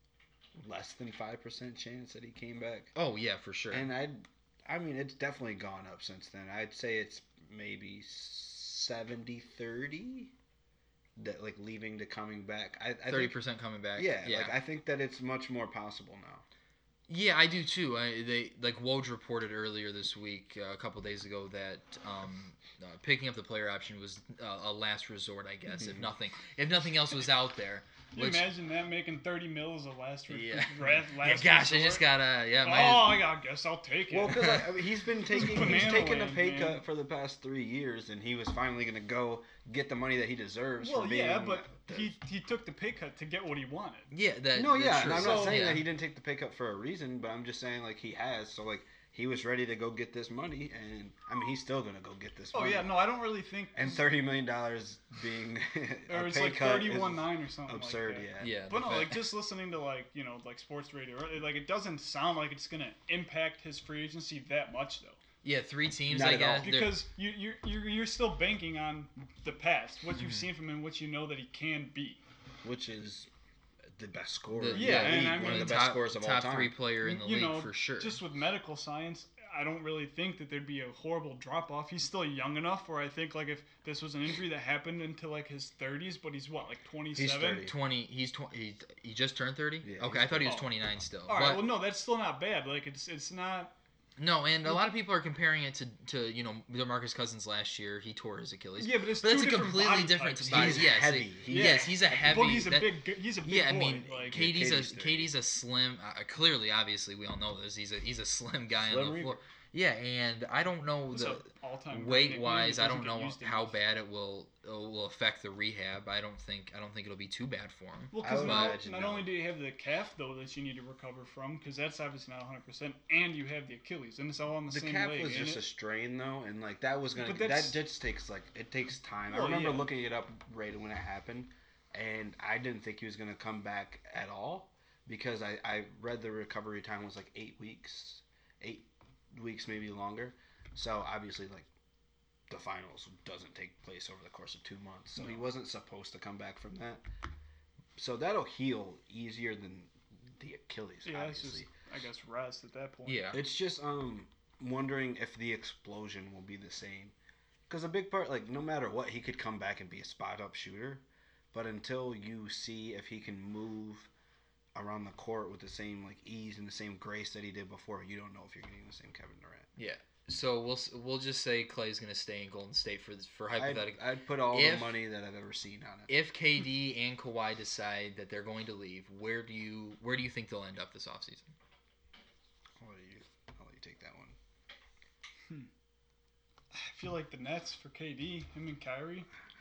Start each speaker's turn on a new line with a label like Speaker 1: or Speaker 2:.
Speaker 1: less than five percent chance that he came back.
Speaker 2: Oh yeah, for sure.
Speaker 1: And I, I mean, it's definitely gone up since then. I'd say it's maybe 70-30 that like leaving to coming back. I, I
Speaker 2: Thirty
Speaker 1: think,
Speaker 2: percent coming back.
Speaker 1: yeah,
Speaker 2: yeah,
Speaker 1: like I think that it's much more possible now.
Speaker 2: yeah. I do too. I, they like Woj reported earlier this week, uh, a couple days ago, that um, uh, picking up the player option was uh, a last resort, I guess. If
Speaker 1: Mhm.
Speaker 2: nothing, if nothing else was out there.
Speaker 3: Can you
Speaker 2: Which-
Speaker 3: imagine that making thirty mils of last re-
Speaker 2: Yeah.
Speaker 3: breath-
Speaker 2: Yeah,
Speaker 3: last
Speaker 2: gosh, I
Speaker 3: resort?
Speaker 2: just gotta yeah.
Speaker 3: Oh,
Speaker 2: might as-
Speaker 3: yeah, I guess I'll take it.
Speaker 1: Well, because I mean, he's been taking he's
Speaker 3: banana
Speaker 1: taken a
Speaker 3: land,
Speaker 1: pay
Speaker 3: man.
Speaker 1: cut for the past three years, and he was finally gonna go get the money that he deserves.
Speaker 3: Well,
Speaker 1: for being
Speaker 3: yeah, but
Speaker 1: the-
Speaker 3: he he took the pay cut to get what he wanted.
Speaker 2: yeah, that.
Speaker 1: no,
Speaker 2: that's
Speaker 1: yeah, and
Speaker 2: true.
Speaker 1: I'm not
Speaker 2: So,
Speaker 1: saying
Speaker 2: yeah.
Speaker 1: that he didn't take the pay cut for a reason, but I'm just saying like he has. So like he was ready to go get this money, and I mean he's still gonna go get this.
Speaker 3: Oh
Speaker 1: money.
Speaker 3: yeah, no, I don't really think.
Speaker 1: And thirty million dollars being a
Speaker 3: or it's
Speaker 1: pay
Speaker 3: like
Speaker 1: cut is
Speaker 3: thirty-one nine or something.
Speaker 1: absurd.
Speaker 3: Like that.
Speaker 1: yeah.
Speaker 2: Yeah, the
Speaker 3: But no,
Speaker 2: fact-
Speaker 3: like just listening to like you know like sports radio, it- like it doesn't sound like it's gonna impact his free agency that much though,
Speaker 2: yeah, three teams.
Speaker 1: Not
Speaker 2: I
Speaker 1: at all.
Speaker 2: guess they're-
Speaker 3: because you you you're, you're still banking on the past, what
Speaker 1: Mm-hmm.
Speaker 3: you've
Speaker 2: Mhm.
Speaker 3: seen from him, what you know that he can be.
Speaker 1: which is the best scorer.
Speaker 2: The-
Speaker 1: in
Speaker 3: yeah,
Speaker 1: the
Speaker 3: and
Speaker 1: league,
Speaker 3: I
Speaker 1: one
Speaker 3: mean-
Speaker 1: of the,
Speaker 2: top,
Speaker 1: best scorers of
Speaker 2: top
Speaker 1: all time.
Speaker 2: three player in the
Speaker 3: You
Speaker 2: league
Speaker 3: know,
Speaker 2: for sure.
Speaker 3: Just with medical science, I don't really think that there'd be a horrible drop off. He's still young enough where I think like if this was an injury that happened into like his thirties, but he's what like twenty seven.
Speaker 1: 30.
Speaker 2: twenty. He's twenty. He, he just turned thirty.
Speaker 1: Yeah,
Speaker 2: okay,
Speaker 1: he's
Speaker 2: I thought he was
Speaker 3: oh.
Speaker 2: twenty nine still.
Speaker 3: All right,
Speaker 2: but
Speaker 3: well no, that's still not bad. Like it's it's not
Speaker 2: No, and a lot of people are comparing it to, to you know Demarcus Cousins last year. He tore his Achilles.
Speaker 3: Yeah, but it's
Speaker 2: But
Speaker 3: two
Speaker 2: that's a
Speaker 3: different
Speaker 2: completely
Speaker 3: body
Speaker 2: different
Speaker 3: types.
Speaker 2: body.
Speaker 1: He's
Speaker 2: yes,
Speaker 1: heavy.
Speaker 2: it-
Speaker 1: He's-
Speaker 2: yes, he's a heavy.
Speaker 3: Boogie's a
Speaker 2: that-
Speaker 3: big. gu- He's a big
Speaker 2: yeah, I
Speaker 3: boy.
Speaker 2: mean,
Speaker 3: like,
Speaker 2: Katie's
Speaker 1: Katie's
Speaker 2: a
Speaker 1: thirty.
Speaker 2: Katie's a slim. Uh, clearly, obviously, we all know this. He's a he's a slim guy
Speaker 1: Slim
Speaker 2: on the
Speaker 1: Reaper.
Speaker 2: floor. Yeah, and I don't know
Speaker 3: it's
Speaker 2: the
Speaker 3: a all-time great
Speaker 2: weight
Speaker 3: nickname.
Speaker 2: wise.
Speaker 3: It
Speaker 2: I
Speaker 3: doesn't
Speaker 2: don't
Speaker 3: get
Speaker 2: know
Speaker 3: used
Speaker 2: how
Speaker 3: enough.
Speaker 2: bad it will it will affect the rehab. I don't think I don't think it'll be too bad for him.
Speaker 3: Well,
Speaker 1: I
Speaker 3: because
Speaker 1: would
Speaker 3: now
Speaker 1: imagine
Speaker 3: not
Speaker 1: not.
Speaker 3: only do you have the calf though that you need to recover from, because that's obviously not 100, percent and you have the Achilles, and it's all on the,
Speaker 1: The
Speaker 3: same
Speaker 1: cap
Speaker 3: leg.
Speaker 1: was
Speaker 3: ain't
Speaker 1: just a
Speaker 3: it?
Speaker 1: strain though, and like that was gonna
Speaker 3: But
Speaker 1: that
Speaker 3: that's-
Speaker 1: just takes like it takes time. I
Speaker 3: Well,
Speaker 1: remember
Speaker 3: yeah.
Speaker 1: looking it up right when it happened, and I didn't think he was gonna come back at all because I I read the recovery time was like eight weeks, eight weeks maybe longer. So obviously like the finals doesn't take place over the course of two months, so he
Speaker 3: No.
Speaker 1: wasn't supposed to come back from that. So that'll heal easier than the Achilles,
Speaker 3: yeah, it's
Speaker 1: obviously.
Speaker 3: just I guess rest at that point.
Speaker 2: Yeah,
Speaker 1: It's just um wondering if the explosion will be the same. Cuz a big part like no matter what he could come back and be a spot up shooter, but until you see if he can move around the court with the same like ease and the same grace that he did before, you don't know if you're getting the same Kevin Durant.
Speaker 2: so we'll s- we'll just say Clay's gonna stay in Golden State for this- for
Speaker 1: I'd,
Speaker 2: hypothetical.
Speaker 1: I'd put all
Speaker 2: If-
Speaker 1: the money that I've ever seen on it.
Speaker 2: If KD and Kawhi decide that they're going to leave, where do you where do you think they'll end up this offseason?
Speaker 1: I'll let you, I'll let you take that one.
Speaker 3: I feel like the Nets for KD, him and Kyrie.